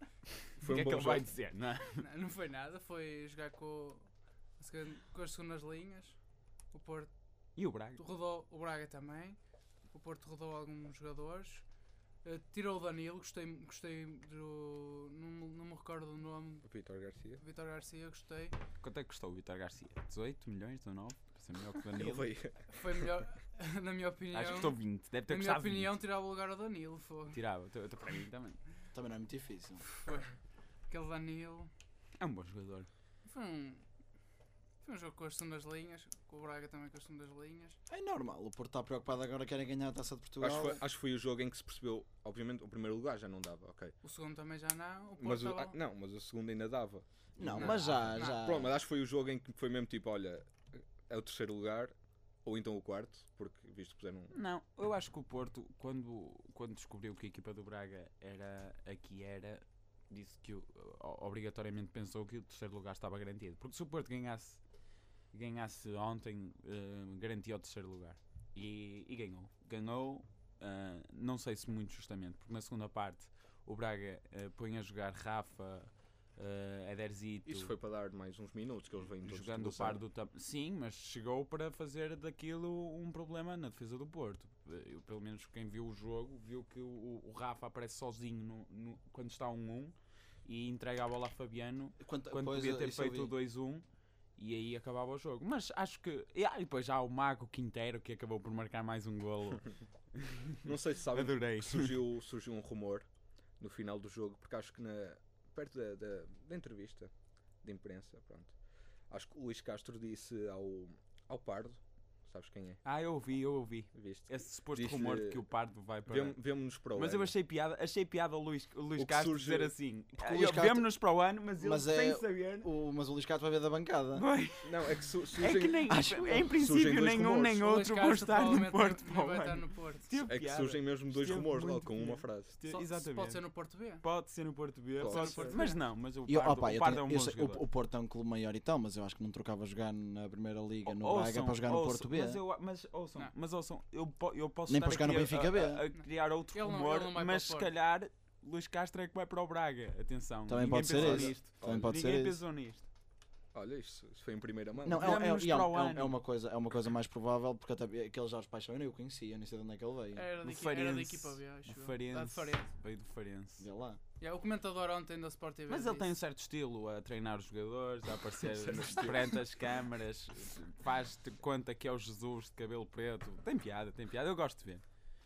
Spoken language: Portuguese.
Foi o que um é que bom ele vai jogo. dizer? Não. é? Não, não foi nada, foi jogar com, a segun- com as segundas linhas. O Porto E o Braga? rodou, o Braga também. O Porto rodou alguns jogadores. Eh, tirou o Danilo, gostei, gostei do. Não, me- não me recordo do nome. O Vitor Garcia. Vitor Garcia, gostei. Quanto é que custou o Vitor Garcia? 18 milhões, 19? Para ser melhor que o Ele Danilo. veio. Foi melhor, na minha opinião. Acho que custou 20. Deve ter na minha custado opinião, tirava o lugar ao Danilo. Foi. 20. Tirava. Tô- tô Para mim também. Também não é muito difícil. Aquele Danilo. É um bom jogador. Foi um. Foi um jogo com a questão das linhas, com o Braga também com a questão das linhas. É normal, o Porto está preocupado agora, querem ganhar a taça de Portugal. Acho que, foi, acho que foi o jogo em que se percebeu, obviamente, o primeiro lugar já não dava, ok. O segundo também já não. O Porto Mas o, tá estava- ah, não, mas o segundo ainda dava. Não, Não, mas já, não. já. Pronto, mas acho que foi o jogo em que foi mesmo tipo, olha, é o terceiro lugar, ou então o quarto, porque visto que puseram um. Não, eu acho que o Porto, quando, quando descobriu que a equipa do Braga era a que era, disse que o- o- obrigatoriamente pensou que o terceiro lugar estava garantido. Porque se o Porto ganhasse, ganhasse ontem, eh, garantia o terceiro lugar. E, e ganhou. Ganhou, ah, não sei se muito justamente, porque na segunda parte o Braga eh, põe a jogar Rafa, eh, Ederzito, Isso foi para dar mais uns minutos que eles vêm todos de jogando o expulsão. par do tam... Sim, mas chegou para fazer daquilo um problema na defesa do Porto. Eu, pelo menos quem viu o jogo viu que o, o Rafa aparece sozinho no- no- quando está 1-1 e entrega a bola a Fabiano Quanto, quando Tá, pois, podia ter isso eu feito o vi. 2-1 e aí acabava o jogo. Mas acho que. E, ah, e depois já há o Mago Quintero que acabou por marcar mais um golo. Não sei se sabem Adorei. que surgiu, surgiu um rumor no final do jogo, porque acho que na, perto da, da, da entrevista de imprensa, pronto, acho que o Luís Castro disse ao, ao Pardo, sabes quem é? Ah, eu ouvi, eu ouvi. Viste? Esse suposto Diz-lhe- rumor de que o Pardo vai para. Vemo- Vemo-nos para o Mas eu ano. achei piada, achei piada o Luís, o Luís O que Castro surge- dizer assim. o Luís "Ah, Castro- Vemo-nos para o ano, mas ele Mas sem é- saber. O, mas o Liscato vai ver da bancada. Vai. Não, é que su- É surgem... que nem, acho- em surgem princípio, dois nenhum rumores. nem O Luís outro vão Castro estar no provavelmente Porto para não- não o vai estar ano. no Porto. Teve é que piada. surgem mesmo dois Esteve rumores logo muito com uma piada. frase. Este- Só- se Exatamente. Pode ser no Porto B. Pode ser no Porto B, Pode pode ser. ser. mas não, mas o E, Pardo, opa, o eu Pardo é tenho- um eu bom sei- jogador. o, o Porto é um clube maior e tal, mas eu acho que não trocava jogar na Primeira Liga, no Braga, Ouçam, para jogar no ouçam, Porto B. Mas, eu, mas ouçam, Não. mas ouçam, eu, po- eu posso Nem estar para jogar no aqui a- Benfica B. a, a, a criar outro Ele não- rumor, ele não vai para o mas se Porto. calhar Luís Castro é que vai para o Braga. Atenção, Também ninguém pode ser pensou esse. nisto. Também pode ser Ninguém esse. pensou nisto. Olha, isso, isso foi em primeira mão. Não, é, é, Vemo-nos e é um- para o é um- ano. é uma coisa, é uma coisa mais provável, porque até, aquele Jorge Paixão eu nem o conhecia, nem sei de onde é que ele veio. Era da Do equi- era da Farense. equipa B, acho Do eu. Farense. Ah, de Farense. Veio do Farense. Vê lá. Yeah, o comentador ontem da Sport TV. Mas ele tem um disse- certo estilo a treinar os jogadores, a aparecer perante as câmaras, faz-te conta que é o Jesus de cabelo preto. Tem piada, tem piada, eu gosto de ver.